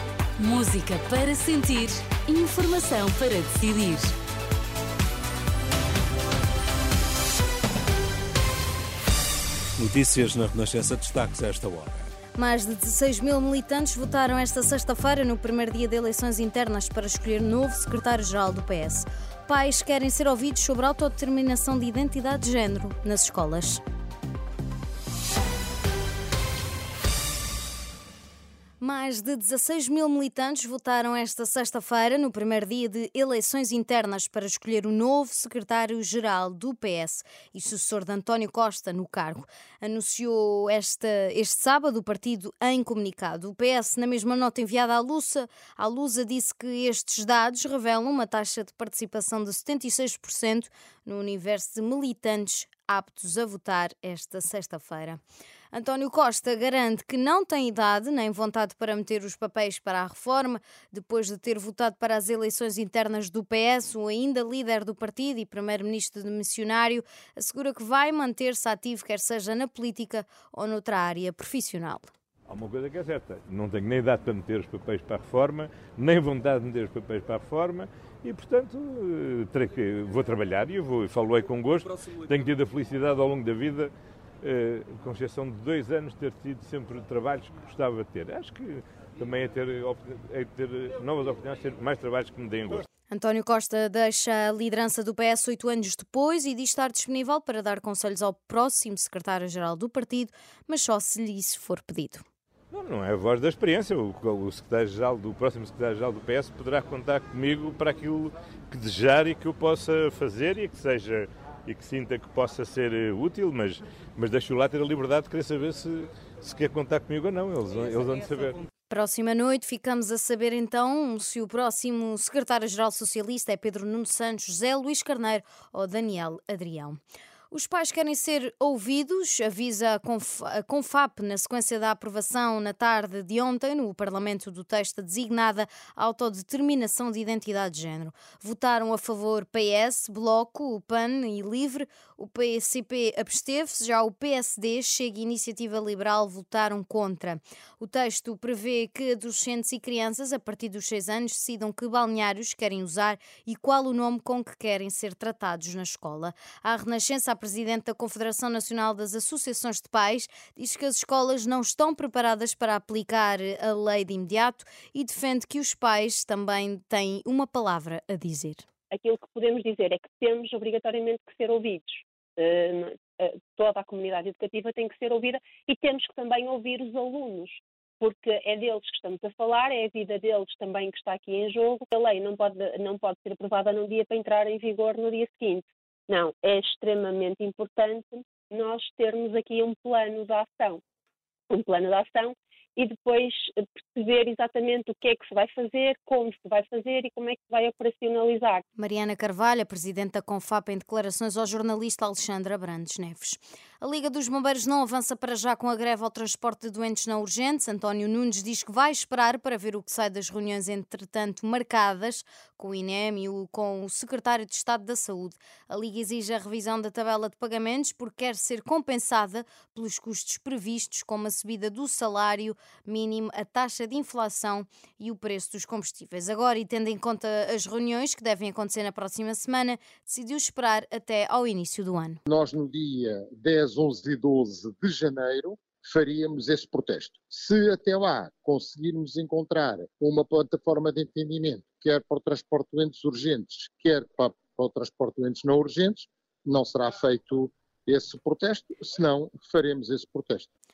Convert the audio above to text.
Música para sentir, informação para decidir. Notícias na Renascença, destaques a esta hora. Mais de 16 mil militantes votaram esta sexta-feira no primeiro dia de eleições internas para escolher novo secretário-geral do PS. Pais querem ser ouvidos sobre a autodeterminação de identidade de género nas escolas. Mais de 16 mil militantes votaram esta sexta-feira, no primeiro dia de eleições internas, para escolher o novo secretário-geral do PS e sucessor de António Costa no cargo. Anunciou esta, este sábado o partido em comunicado. O PS, na mesma nota enviada à Lusa, a Lusa disse que estes dados revelam uma taxa de participação de 76% no universo de militantes aptos a votar esta sexta-feira. António Costa garante que não tem idade nem vontade para meter os papéis para a reforma, depois de ter votado para as eleições internas do PS, o ainda líder do partido e primeiro-ministro de missionário assegura que vai manter-se ativo, quer seja na política ou noutra área profissional. Há uma coisa que é certa, não tenho nem idade para meter os papéis para a reforma, nem vontade de meter os papéis para a reforma e, portanto, eh, que, vou trabalhar e eu vou, falo aí com gosto. Tenho tido a felicidade ao longo da vida, com exceção de dois anos, ter tido sempre trabalhos que gostava de ter. Acho que também é ter, é ter novas oportunidades, ter mais trabalhos que me deem gosto. António Costa deixa a liderança do PS oito anos depois e diz estar disponível para dar conselhos ao próximo secretário-geral do partido, mas só se lhe isso for pedido. Não, não é a voz da experiência. O, o secretário-geral do próximo secretário-geral do PS poderá contar comigo para aquilo que desejar e que eu possa fazer e que seja e que sinta que possa ser eh, útil, mas, mas deixo lá ter a liberdade de querer saber se, se quer contar comigo ou não. Eles, eles vão de saber. Próxima noite ficamos a saber então se o próximo secretário-geral socialista é Pedro Nuno Santos, José Luís Carneiro ou Daniel Adrião. Os pais querem ser ouvidos, avisa a Confap na sequência da aprovação na tarde de ontem no Parlamento do texto designada autodeterminação de identidade de género. Votaram a favor PS, Bloco, o PAN e Livre, o PCP absteve-se, já o PSD, Chega e Iniciativa Liberal votaram contra. O texto prevê que adolescentes e crianças a partir dos 6 anos decidam que balneários querem usar e qual o nome com que querem ser tratados na escola. A Renascença presidente da Confederação Nacional das Associações de Pais, diz que as escolas não estão preparadas para aplicar a lei de imediato e defende que os pais também têm uma palavra a dizer. Aquilo que podemos dizer é que temos obrigatoriamente que ser ouvidos. Uh, uh, toda a comunidade educativa tem que ser ouvida e temos que também ouvir os alunos porque é deles que estamos a falar, é a vida deles também que está aqui em jogo. A lei não pode, não pode ser aprovada num dia para entrar em vigor no dia seguinte. Não, é extremamente importante nós termos aqui um plano de ação. Um plano de ação e depois perceber exatamente o que é que se vai fazer, como se vai fazer e como é que se vai operacionalizar. Mariana Carvalho, presidente da Confap, em declarações ao jornalista Alexandra Brandes Neves. A Liga dos Bombeiros não avança para já com a greve ao transporte de doentes não urgentes. António Nunes diz que vai esperar para ver o que sai das reuniões, entretanto, marcadas com o INEM e com o secretário de Estado da Saúde. A Liga exige a revisão da tabela de pagamentos porque quer ser compensada pelos custos previstos, como a subida do salário mínimo, a taxa de inflação e o preço dos combustíveis. Agora, e tendo em conta as reuniões que devem acontecer na próxima semana, decidiu esperar até ao início do ano. Nós, no dia 10, 11 e 12 de janeiro, faríamos esse protesto. Se até lá conseguirmos encontrar uma plataforma de entendimento, quer para o transporte de doentes urgentes, quer para, para o transporte de doentes não urgentes, não será feito esse protesto, senão faremos esse protesto.